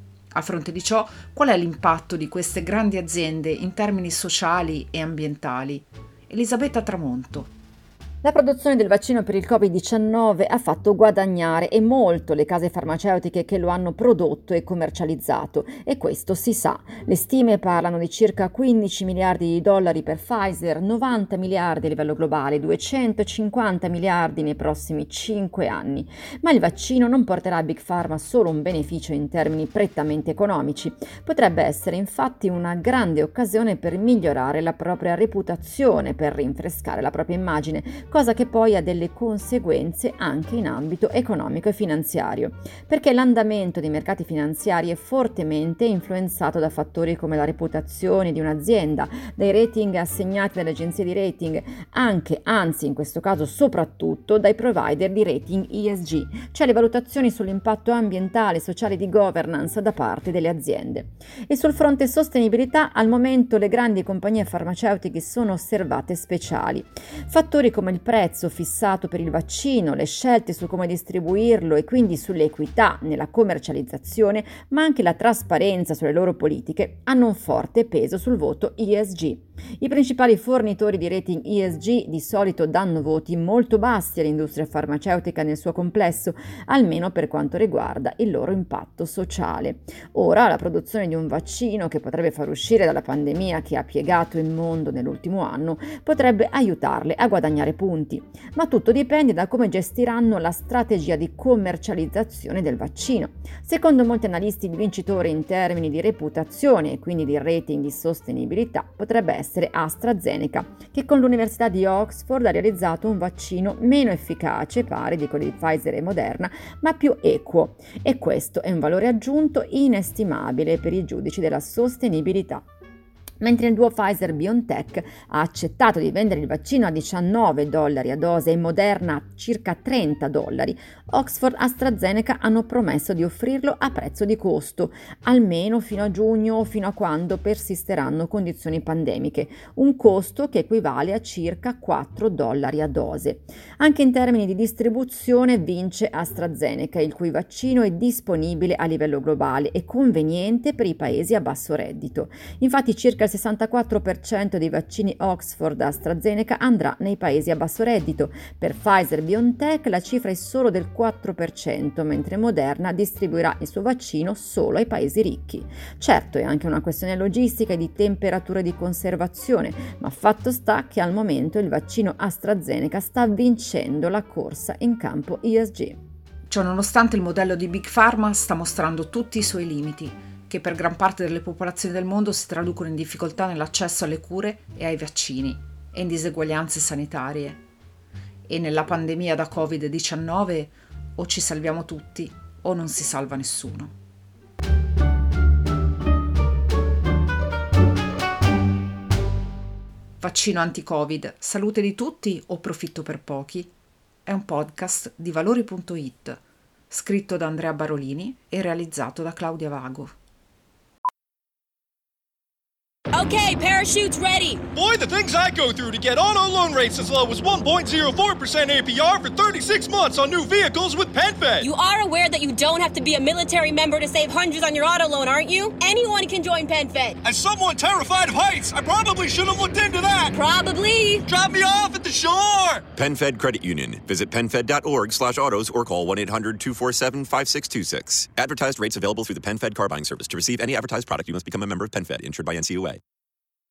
A fronte di ciò, qual è l'impatto di queste grandi aziende in termini sociali e ambientali? Elisabetta Tramonto, la produzione del vaccino per il Covid-19 ha fatto guadagnare e molto le case farmaceutiche che lo hanno prodotto e commercializzato e questo si sa. Le stime parlano di circa 15 miliardi di dollari per Pfizer, 90 miliardi a livello globale, 250 miliardi nei prossimi 5 anni. Ma il vaccino non porterà a Big Pharma solo un beneficio in termini prettamente economici. Potrebbe essere infatti una grande occasione per migliorare la propria reputazione, per rinfrescare la propria immagine cosa che poi ha delle conseguenze anche in ambito economico e finanziario, perché l'andamento dei mercati finanziari è fortemente influenzato da fattori come la reputazione di un'azienda, dai rating assegnati dalle agenzie di rating, anche, anzi in questo caso soprattutto, dai provider di rating ESG, cioè le valutazioni sull'impatto ambientale, sociale e di governance da parte delle aziende. E sul fronte sostenibilità, al momento le grandi compagnie farmaceutiche sono osservate speciali. Fattori come il prezzo fissato per il vaccino, le scelte su come distribuirlo e quindi sull'equità nella commercializzazione, ma anche la trasparenza sulle loro politiche, hanno un forte peso sul voto ESG. I principali fornitori di rating ESG di solito danno voti molto bassi all'industria farmaceutica nel suo complesso, almeno per quanto riguarda il loro impatto sociale. Ora la produzione di un vaccino che potrebbe far uscire dalla pandemia che ha piegato il mondo nell'ultimo anno potrebbe aiutarle a guadagnare punti punti, ma tutto dipende da come gestiranno la strategia di commercializzazione del vaccino. Secondo molti analisti il vincitore in termini di reputazione e quindi di rating di sostenibilità potrebbe essere AstraZeneca, che con l'Università di Oxford ha realizzato un vaccino meno efficace, pari di quelli di Pfizer e Moderna, ma più equo e questo è un valore aggiunto inestimabile per i giudici della sostenibilità mentre il duo Pfizer-BioNTech ha accettato di vendere il vaccino a 19 dollari a dose e Moderna a circa 30 dollari, Oxford AstraZeneca hanno promesso di offrirlo a prezzo di costo, almeno fino a giugno o fino a quando persisteranno condizioni pandemiche, un costo che equivale a circa 4 dollari a dose. Anche in termini di distribuzione vince AstraZeneca, il cui vaccino è disponibile a livello globale e conveniente per i paesi a basso reddito. Infatti circa il 64% dei vaccini Oxford AstraZeneca andrà nei paesi a basso reddito. Per Pfizer BioNTech la cifra è solo del 4%, mentre Moderna distribuirà il suo vaccino solo ai paesi ricchi. Certo, è anche una questione logistica e di temperature di conservazione, ma fatto sta che al momento il vaccino AstraZeneca sta vincendo la corsa in campo ESG. Ciononostante il modello di Big Pharma sta mostrando tutti i suoi limiti che per gran parte delle popolazioni del mondo si traducono in difficoltà nell'accesso alle cure e ai vaccini e in diseguaglianze sanitarie. E nella pandemia da Covid-19 o ci salviamo tutti o non si salva nessuno. Vaccino anti-Covid, salute di tutti o profitto per pochi? È un podcast di valori.it, scritto da Andrea Barolini e realizzato da Claudia Vago. Okay, parachutes ready. Boy, the things I go through to get auto loan rates as low as 1.04% APR for 36 months on new vehicles with PenFed. You are aware that you don't have to be a military member to save hundreds on your auto loan, aren't you? Anyone can join PenFed. As someone terrified of heights, I probably should have looked into that. Probably. Drop me off at the shore. PenFed Credit Union. Visit PenFed.org slash autos or call 1-800-247-5626. Advertised rates available through the PenFed car buying service. To receive any advertised product, you must become a member of PenFed, insured by NCUA.